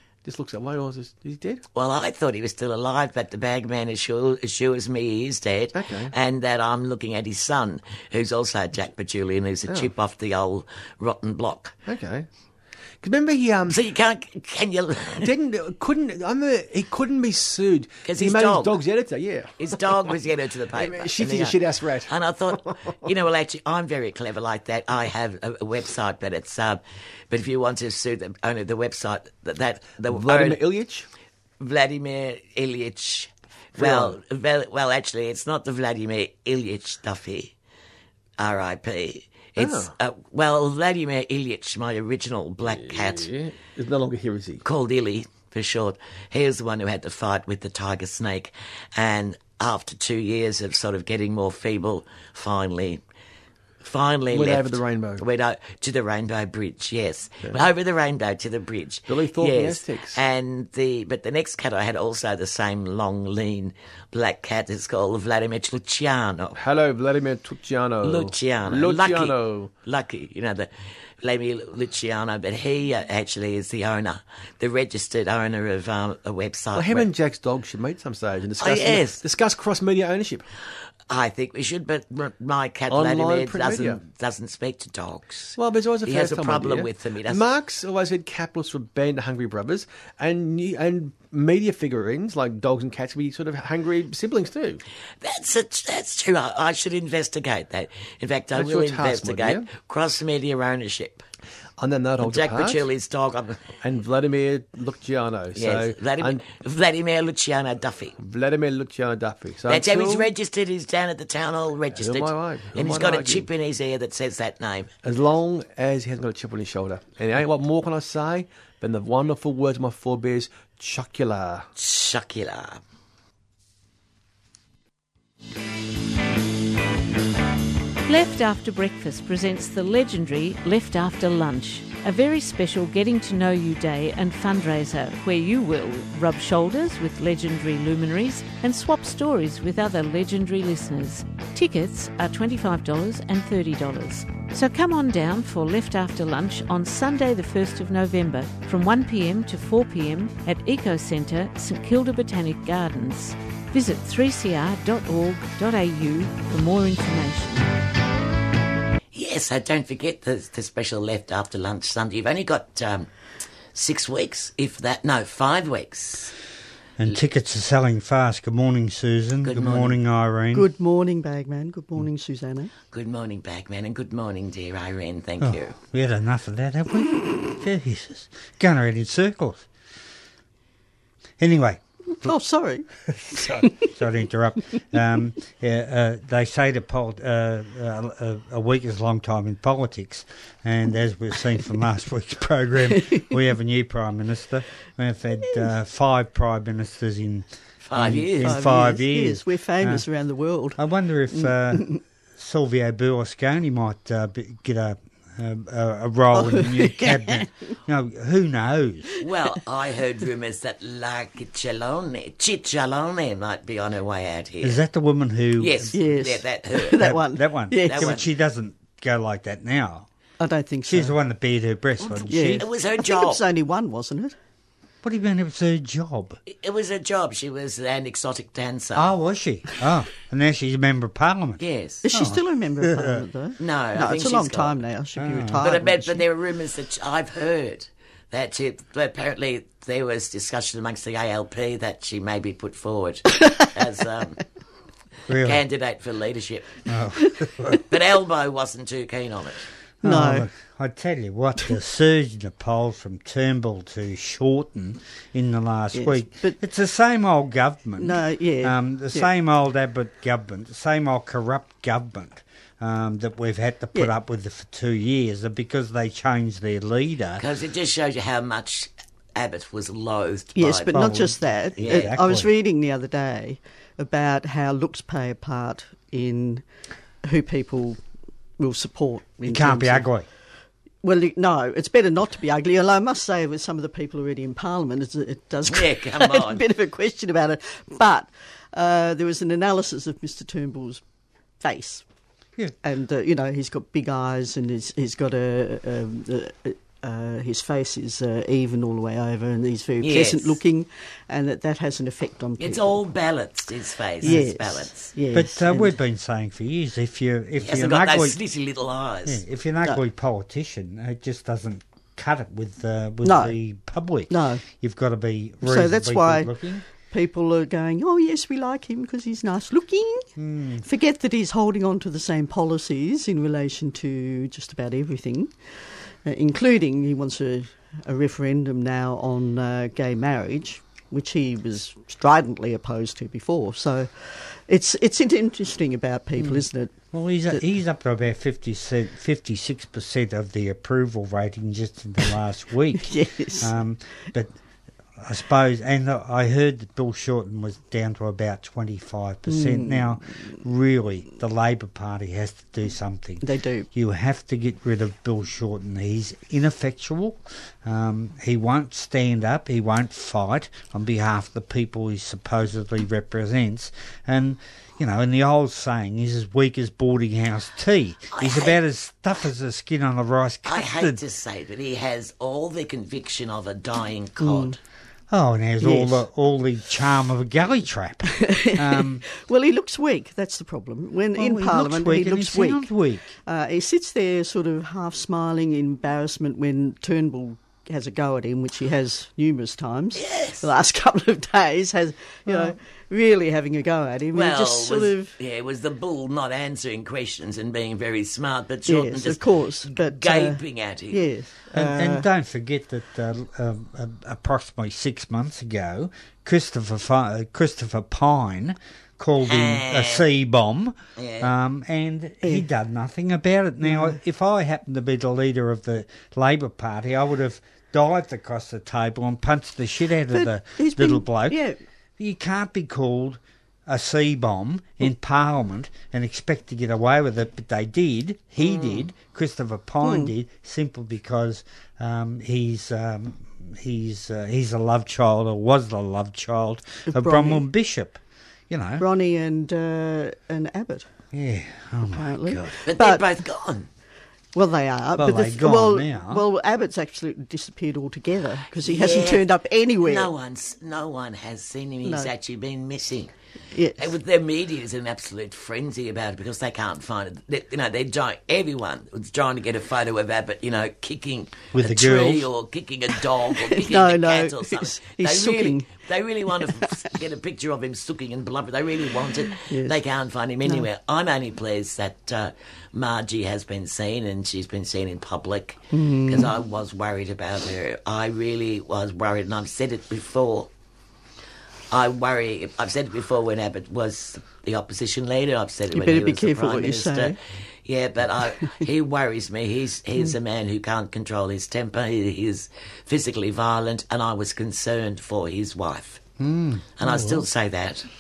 Just looks way. Or is this, he's dead? Well, I thought he was still alive, but the bagman assure, assures me he is dead, Okay. and that I'm looking at his son, who's also Jack Pacholli, who's a oh. chip off the old rotten block. Okay. 'Cause remember he um So you can't, can you? didn't couldn't I remember he couldn't be sued 'Cause he his made dog. his dog's editor. Yeah. His dog was the editor to the paper. Shifty's And a the- shit-ass rat. And I thought, you know, well, actually, I'm very clever like that. I have a, a website, but it's, um, but if you want to sue the owner of the website, that, that the Vladimir owner- Ilyich. Vladimir Ilyich. Well, well, well, actually, it's not the Vladimir Ilyich Duffy, R.I.P. It's Oh. uh, well, Vladimir Ilyich, my original black cat Yeah. Is no longer here, is he? called Illy for short. He was the one who had the fight with the tiger snake, and after two years of sort of getting more feeble, finally. Finally Went over the rainbow. Went o- to the rainbow bridge. Yes, over the rainbow to the bridge. Billy Thorpe and the yes. Aztecs. And the but the next cat I had also the same long, lean black cat. It's called Vladimir Luciano. Hello, Vladimir Tucciano. Luciano. Luciano. Lucky. Lucky. You know, the Vladimir Luciano, but he uh, actually is the owner, the registered owner of um, a website. Well, him where- and Jack's dog should meet some stage and discuss, Oh, yes. discuss cross media ownership. I think we should, but my cat Online doesn't media. doesn't speak to dogs. Well, there's always a he has a problem idea. with them. He doesn't. Marx always said capitalists were banned to hungry brothers, and and media figurines like dogs and cats would be sort of hungry siblings too. That's a, that's true. I, I should investigate that. In fact, I That's will task, investigate cross media ownership. And then that holds Jack apart. Dog. I'm- and Vladimir Luciano. Yes, so Vladimir, and Vladimir Luciano Duffy. Vladimir Luciano Duffy. So That's how he's registered. He's down at the town hall registered. I right? And he's got a chip in his ear that says that name. As long as he hasn't got a chip on his shoulder. And ain't what more can I say than the wonderful words of my forebears, chocular. Chocula. Left After Breakfast presents the legendary Left After Lunch, a very special getting to know you day and fundraiser where you will rub shoulders with legendary luminaries and swap stories with other legendary listeners. Tickets are $25 and $30. So come on down for Left After Lunch on Sunday, the 1st of November from 1pm to 4pm at Eco Centre, St Kilda Botanic Gardens. Visit 3cr.org.au for more information. Yes, so don't forget the, the special left after lunch Sunday. You've only got um, six weeks, if that. No, five weeks. And tickets are selling fast. Good morning, Susan. Good Good, morning. morning. Irene. Good morning, Bagman. Good morning, Susanna. Good morning, Bagman, and good morning, dear Irene. Thank Oh, you. we had enough of that, haven't we? Jesus. Going around in circles. Anyway, Oh, sorry. sorry, sorry to interrupt. Um, yeah, uh, they say that pol- uh, uh, a, a week is a long time in politics, and as we've seen from last week's program, we have a new prime minister. We've had uh, five prime ministers in Five in, years. In five, years. Yes, we're famous around the world. I wonder if uh, Silvio Berlusconi might uh, be, get a, a, a a role in the oh, new cabinet. You know, who knows? Well, I heard rumours that La Cicciolina, Cicciolina might be on her way out here. Is that the woman who? Yes, Yes. yeah, that her. that one. That one. Yes. That Yeah, one. but she doesn't go like that now. I don't think so. She's the one that beat her breast, wasn't Yeah. she? It was her I think it job. was only one, wasn't it? What do you mean it was her job? It was her job. She was an exotic dancer. Oh, was she? Oh, and now she's a member of parliament. Yes. Is she oh. still a member of Parliament, though? No, I no, think it's a she's long gone. time now. She'll be ah. retired. But, I bet, but there are rumours that I've heard that she, that apparently there was discussion amongst the ALP that she may be put forward as um, Really? candidate for leadership. Oh. but Elmo wasn't too keen on it. No. Oh, I tell you what, the surge in the polls from Turnbull to Shorten in the last Yes, week, but- it's the same old government. No, yeah, Um, the yeah. same old Abbott government, the same old corrupt government um, that we've had to put Yeah. up with for two years because they changed their leader. Because it just shows you how much Abbott was loathed Yes, by but not just that. yeah. Uh, I was reading the other day about how looks play a part in who people will support. It can't be terms of- ugly. Well, no, it's better not to be ugly. Although I must say, with some of the people already in Parliament, it's, it does Yeah, create come a on. bit of a question about it. But uh, there was an analysis of Mr Turnbull's face, Yeah. and uh, you know he's got big eyes, and he's, he's got a. um a uh, his face is uh, even all the way over, and he's very Yes. pleasant looking, and that, that has an effect on people. It's all balanced, his face yes, is balanced. yes, But uh, we've been saying for years, if you if He you're hasn't an got ugly, those slitty little eyes. yeah, if you're an ugly politician, it just doesn't cut it with uh, with No. the public. No. you've got to be So that's why- good-looking. people are going, oh, yes, we like him because he's nice looking. Hmm. Forget that he's holding on to the same policies in relation to just about everything, including he wants a, a referendum now on uh, gay marriage, which he was stridently opposed to before. So it's, it's interesting about people, isn't it? Well, he's The- he's up to about 56 percent of the approval rating just in the last week. Yes. Um, but I suppose, and I heard that Bill Shorten was down to about 25%. Hmm. Now, really, the Labor Party has to do something. They do. You have to get rid of Bill Shorten. He's ineffectual. Um, he won't stand up. He won't fight on behalf of the people he supposedly represents. And, you know, and the old saying, he's as weak as boarding house tea. I He's hate- about as tough as the skin on a rice I hate to say, but he has all the conviction of a dying cod. Oh, and there's all Yes. the all the charm of a galley trap. Um, Well, he looks weak. That's the problem. When well, in he Parliament, looks weak he looks he weak. weak. Uh, he sits there, sort of half smiling in embarrassment when Turnbull has a go at him, which he has numerous times. Yes. The last couple of days has, you know, really having a go at him. Well, just sort was, of. yeah, it was the bull not answering questions and being very smart, but Shorten Yes, just of course, but, uh, gaping at him. Yes. And, Uh, and don't forget that uh, um, uh, approximately six months ago, Christopher Fi- uh, Christopher Pyne called him a sea bomb, Yeah. um, and he done nothing about it. Now, if I happened to be the leader of the Labor Party, I would have dived across the table and punched the shit out of But the little been- bloke. yeah. You can't be called a sea bomb in Parliament and expect to get away with it, but they did. He Hmm. did. Christopher Pyne did, simply because um, he's um, he's uh, he's a love child or was the love child of, Of Bronwyn Bronwyn. Bishop. You know, Ronnie and uh, and Abbott, yeah. Oh my god. But, But- they're both gone. Well, they are. Well, but they're gone well, now. well, Abbott's actually disappeared altogether because he hasn't turned up anywhere. No one's, no one has seen him. He's No. actually been missing. Yes. And with their media is in absolute frenzy about it because they can't find it. They, you know, they're trying. Everyone was trying to get a photo of Abbott. You know, kicking With a the tree girls. or kicking a dog or kicking No, a no, cat or something. he's- he's they really, they really want to get a picture of him sooking and blubber. They really want it. Yes. They can't find him anywhere. I'm only pleased that uh, Margie has been seen and she's been seen in public Mm. because I was worried about her. I really was worried, and I've said it before. I worry. I've said it before when Abbott was the opposition leader. I've said it You when better he be was the careful prime what you minister. say. Yeah, but I, he worries me. He's he's a man who can't control his temper. He, he is physically violent, and I was concerned for his wife. Mm. And I still say that.